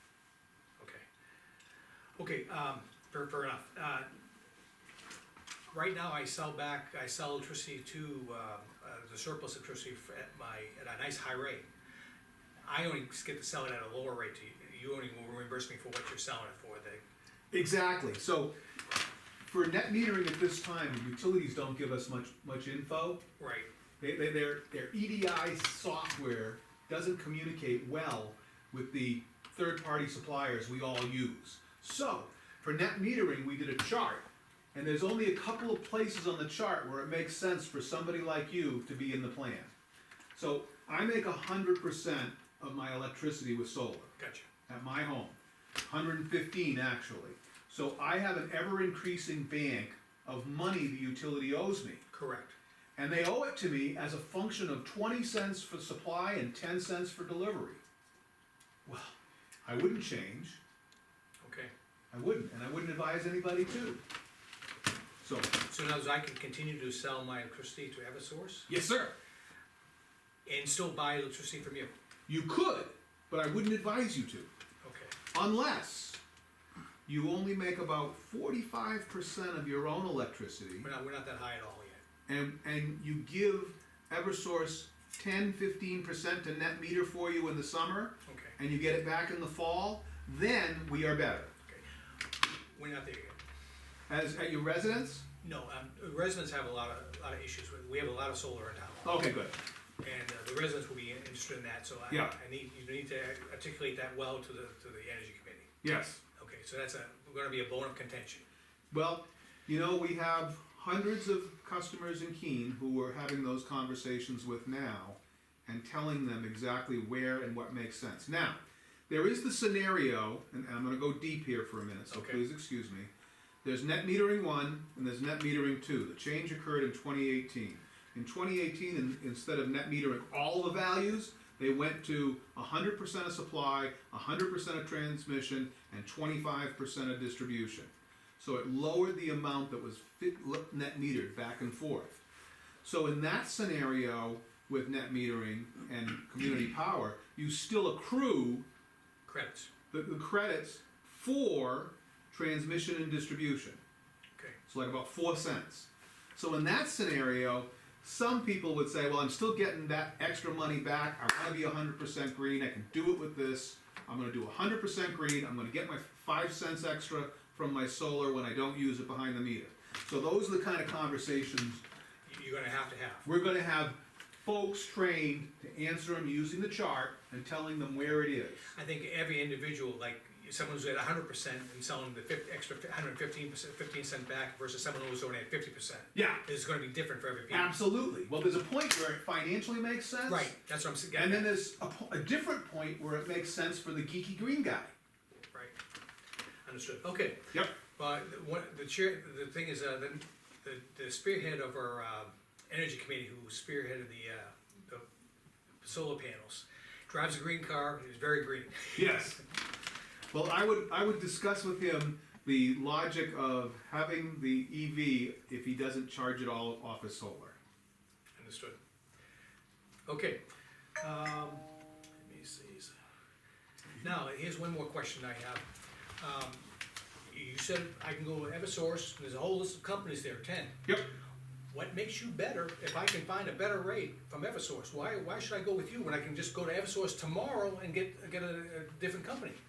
Okay. Okay, um, fair, fair enough. Uh, Right now, I sell back, I sell electricity to, uh, uh, the surplus electricity f- at my, at a nice high rate. I only get to sell it at a lower rate to you, you only will reimburse me for what you're selling it for, the, Exactly, so for net metering at this time, utilities don't give us much, much info. right, They, they, their, their EDI software doesn't communicate well with the third-party suppliers we all use. So, for net metering, we did a chart, and there's only a couple of places on the chart where it makes sense for somebody like you to be in the plan. So, I make hundred percent of my electricity with solar gotcha. at my home, hundred and fifteen actually. So I have an ever-increasing bank of money the utility owes me. Correct, And they owe it to me as a function of twenty cents for supply and ten cents for delivery. Well, I wouldn't change, okay. I wouldn't, and I wouldn't advise anybody to. So, So now, I can continue to sell my electricity to Eversource yes, sir. and still buy electricity from you? You could, but I wouldn't advise you to. Okay. Unless you only make about forty-five percent of your own electricity. We're not, we're not that high at all yet. and and you give Eversource 10 15 percent to net meter for you in the summer Okay, and you get it back in the fall, then we are better. okay. We're not there yet. As at your residence? No, um, residents have a lot of, a lot of issues with, we have a lot of solar in town, Okay, good. and uh, the residents will be interested in that, so I, Yeah. I need, you need to articulate that well to the, to the energy committee. Yes. Okay, so that's a, gonna be a bone of contention, Well, you know, we have hundreds of customers in Keene who we're having those conversations with now and telling them exactly where and what makes sense. Now, there is the scenario, and I'm gonna go deep here for a minute, so Okay. please excuse me. There's net metering one and there's net metering two. The change occurred in twenty eighteen. In twenty eighteen, in, instead of net metering all the values, they went to hundred percent of supply, hundred percent of transmission, and twenty-five percent of distribution. So it lowered the amount that was fit, l- net metered back and forth. So in that scenario with net metering and community power, you still accrue credits, the, the credits for transmission and distribution. okay, So like about four cents. So in that scenario, some people would say, well, I'm still getting that extra money back. I wanna be hundred percent green. I can do it with this. I'm gonna do hundred percent green. I'm gonna get my five cents extra from my solar when I don't use it behind the meter. So those are the kind of conversations You- you're gonna have to have. we're gonna have folks trained to answer them using the chart and telling them where it is. I think every individual, like, someone who's at hundred percent and selling the fif- extra hundred and fifteen percent, fifteen cent back versus someone who's only at fifty percent, Yeah. is gonna be different for every people. Absolutely. Well, there's a point where it financially makes sense. Right, that's what I'm saying. And then there's a, po- a different point where it makes sense for the geeky green guy. Right, understood, okay. Yep. But one, the chair, the thing is, uh, the, the- the spearhead of our, um, energy committee who spearheaded the, uh, the solar panels, drives a green car, he's very green. Yes. Well, I would, I would discuss with him the logic of having the EV if he doesn't charge it all off his solar. Understood. Okay, um, let me see. Now, here's one more question I have. Um, you said I can go with Eversource, there's a whole list of companies there, ten. Yep. What makes you better if I can find a better rate from Eversource? Why, why should I go with you when I can just go to Eversource tomorrow and get, get a, a different company?